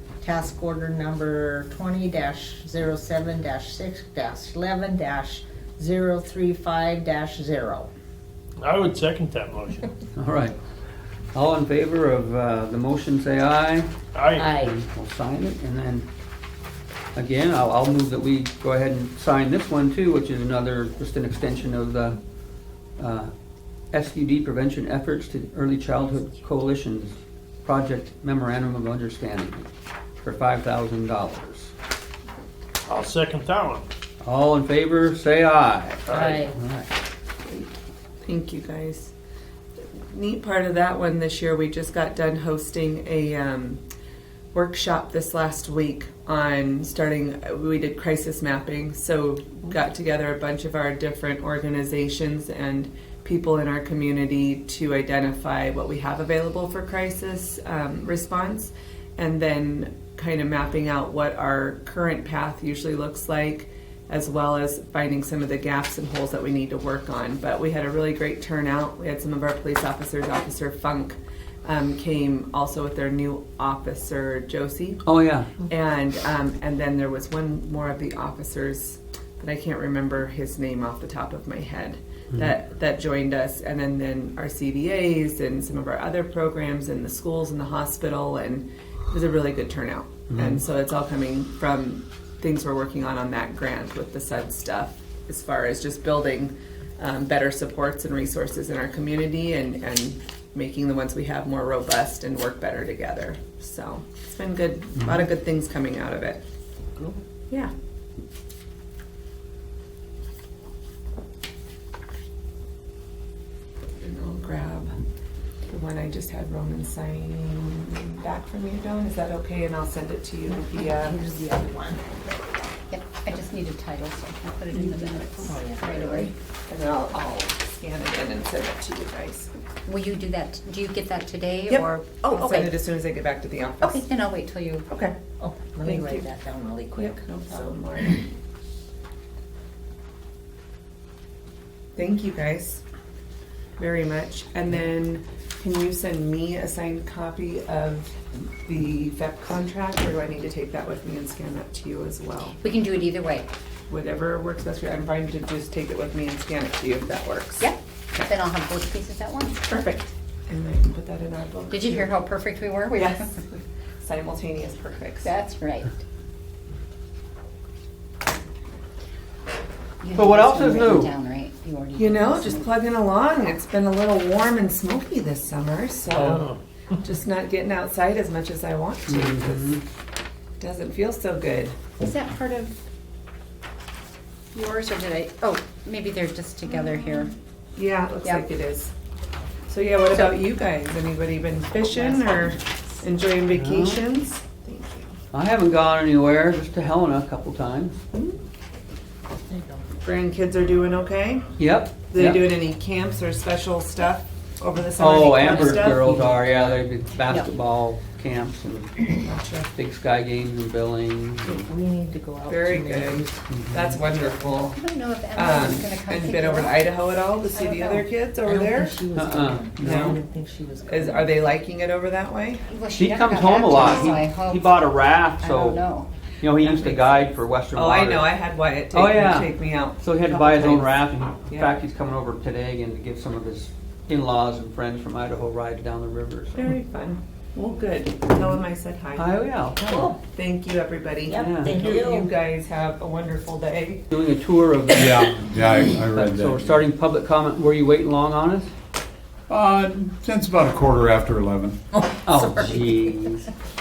task order number twenty dash zero seven dash six dash eleven dash zero three five dash zero. I would second that motion. All right. All in favor of uh, the motion, say aye. I, Aye. We'll sign it and then, again, I'll, I'll move that we go ahead and sign this one too, which is another, just an extension of the uh, SUD prevention efforts to early childhood coalitions project memorandum of understanding for five thousand dollars. I'll second that one. All in favor, say aye. Aye. All right. Thank you, guys. Neat part of that one this year, we just got done hosting a um, workshop this last week on starting, we did crisis mapping. So, got together a bunch of our different organizations and people in our community to identify what we have available for crisis um, response and then kind of mapping out what our current path usually looks like as well as finding some of the gaps and holes that we need to work on. But we had a really great turnout. We had some of our police officers, Officer Funk um, came also with their new officer, Josie. Oh, yeah. And, um, and then there was one more of the officers, but I can't remember his name off the top of my head, that, that joined us. And then, then our CVAs and some of our other programs and the schools and the hospital. And it was a really good turnout. And so it's all coming from things we're working on on that grant with the SUD stuff, as far as just building um, better supports and resources in our community and, and making the ones we have more robust and work better together. So it's been good, a lot of good things coming out of it. Yeah. And I'll grab the one I just had Roman sign back from you, Dawn. Is that okay? And I'll send it to you via. Here's the other one. Yep, I just need a title, so I can put it in the minutes Oh, right away. And then I'll, I'll scan it in and send it to you guys. Will you do that, do you get that today or? Yep. I'll Oh, send send it it as soon as I get back to the Okay, office. then I'll wait till you, Okay. Oh, let Thank me you. write that down really quick. Quick. No, so Um, more. Thank you guys very much. And then can you send me a signed copy of the VEP contract or do I need to take that with me and scan that to you as well? we can do it either way. Whatever works best for you. I'm fine to just take it with me and scan it to you if that works. Yep, then I'll have both pieces at once. Perfect. And I can put that in our book. Did you hear how perfect we were? We- Yes. Simultaneous perfect. That's right. You But what have else this is one written new? Down, right? You already You did know, this just one. plugging along. It's been a little warm and smoky this summer, so Oh, just not getting outside as much as I want to. 'cause it Doesn't feel so good. Is that part of yours or did I, oh, maybe they're just together here. Yeah, it looks Yep. like it is. So yeah, what about you guys? Anybody been fishing or enjoying vacations? Thank you. I haven't gone anywhere, just to Helena a couple times. Grandkids are doing okay? Yep. They yep. doing any camps or special stuff over the summer? Oh, Any fun Amber's stuff? girls are, yeah, they do basketball camps and Gotcha. big sky games and billing. We need to go out. Very to maybe- good. That's wonderful. I don't know if Um, Emily's gonna come and pick been you over to up. Idaho at all to see I don't the other know. kids I over don't there? think she was Uh-uh, coming. no. I didn't think she was Is, coming. are they liking it over that way? Well, She never comes got home a back to lot. us, He- so I hope- He bought a raft, I so, don't know. you know, he used to guide for Western Oh, Water. I know. I had Wyatt take, Oh, yeah. take me out. So he had to a buy his couple own times. raft, and in Yeah. fact, he's coming over today again to give some of his in-laws and friends from Idaho rides down the river, so. Very fun. Well, good. Tell him I said hi. Oh, yeah. Cool. Thank you, everybody. Yeah. Yep, thank You, you you. guys have a wonderful day. Doing a tour of, Yeah, yeah, I, I read so we're that. starting public comment, were you waiting long on us? Uh, since about a quarter after eleven. Oh, jeez.